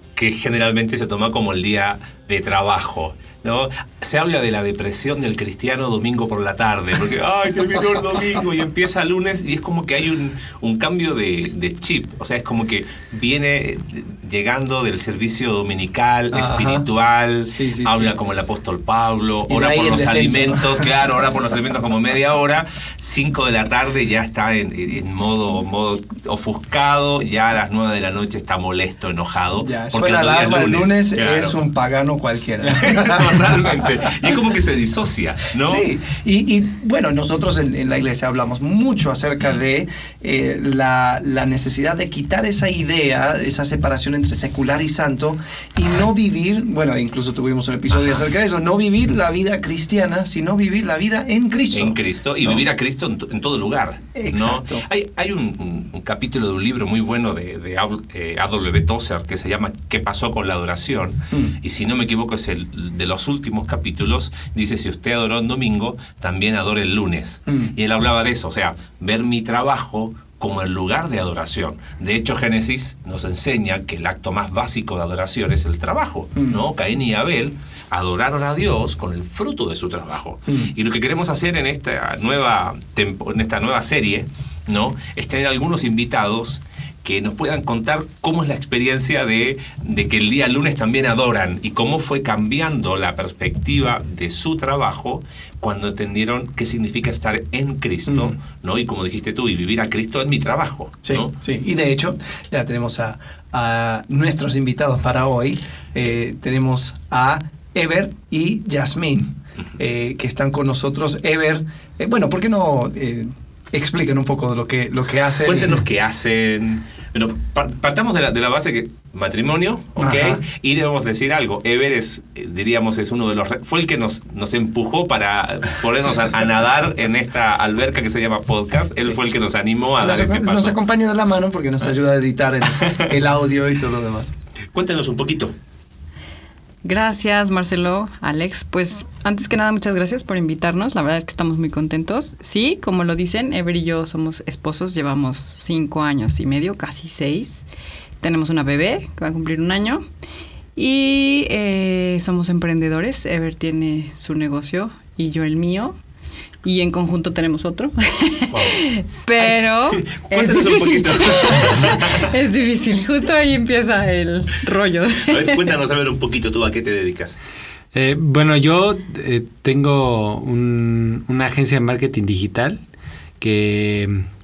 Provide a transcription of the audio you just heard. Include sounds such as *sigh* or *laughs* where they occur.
Que generalmente se toma como el día de trabajo. ¿no? Se habla de la depresión del cristiano domingo por la tarde, porque ¡ay, terminó el domingo! Y empieza el lunes y es como que hay un, un cambio de, de, chip. O sea, es como que viene llegando del servicio dominical, Ajá. espiritual, sí, sí, habla sí. como el apóstol Pablo, ora por los descenso. alimentos, *laughs* claro, ora por los alimentos como media hora, 5 de la tarde ya está en, en, modo, modo ofuscado, ya a las 9 de la noche está molesto, enojado. Ya, porque suena alarma el lunes, lunes claro. es un pagano cualquiera. *laughs* Totalmente. Y es como que se disocia, ¿no? Sí, y, y bueno, nosotros en, en, la iglesia hablamos mucho acerca de eh, la, la necesidad de quitar esa idea, esa separación entre secular y santo y no vivir, bueno, incluso tuvimos un episodio Ajá. acerca de eso, no vivir la vida cristiana, sino vivir la vida en Cristo. En Cristo y ¿no? vivir a Cristo en, en, todo lugar. Exacto. ¿no? Hay, hay un, capítulo de un libro muy bueno de, de eh, A.W. Tozer que se llama ¿Qué pasó con la adoración? Mm. Y si no me equivoco es el de los últimos capítulos, dice si usted adoró un domingo, también adore el lunes. Mm. Y él hablaba de eso, o sea, ver mi trabajo como el lugar de adoración. De hecho, Génesis nos enseña que el acto más básico de adoración es el trabajo, mm. ¿no? Caín y Abel adoraron a Dios con el fruto de su trabajo. Mm. Y lo que queremos hacer en esta nueva en esta nueva serie, ¿no? Es tener algunos invitados que nos puedan contar cómo es la experiencia de, de, que el día lunes también adoran y cómo fue cambiando la perspectiva de su trabajo cuando entendieron qué significa estar en Cristo, mm. ¿no? Y como dijiste tú, y vivir a Cristo en mi trabajo. Sí, ¿no? sí. Y de hecho, ya tenemos a, a nuestros invitados para hoy. Eh, tenemos a Ever y Yasmín, eh, que están con nosotros. Ever, eh, bueno, ¿por qué no expliquen un poco de lo que, lo que hacen. Cuéntenos qué hacen. Bueno, partamos de la, de la base que matrimonio, ¿ok? Ajá. Y debemos decir algo. Ever es, diríamos, es uno de los. Fue el que nos, nos empujó para ponernos a, a nadar en esta alberca que se llama podcast. Él sí. fue el que nos animó a nos, dar este paso. Nos acompaña de la mano porque nos ayuda a editar el, el audio y todo lo demás. Cuéntenos un poquito. Gracias, Marcelo, Alex. Pues antes que nada, muchas gracias por invitarnos. La verdad es que estamos muy contentos. Sí, como lo dicen, Ever y yo somos esposos, llevamos cinco años y medio, casi seis. Tenemos una bebé que va a cumplir un año. Y eh, somos emprendedores. Ever tiene su negocio y yo el mío y en conjunto tenemos otro. Wow. *laughs* Pero Ay, *laughs* es difícil. *laughs* es difícil. Justo ahí empieza el rollo. A ver, cuéntanos a ver un poquito tú a qué te dedicas. Eh, bueno, yo eh, tengo un, una agencia de marketing digital que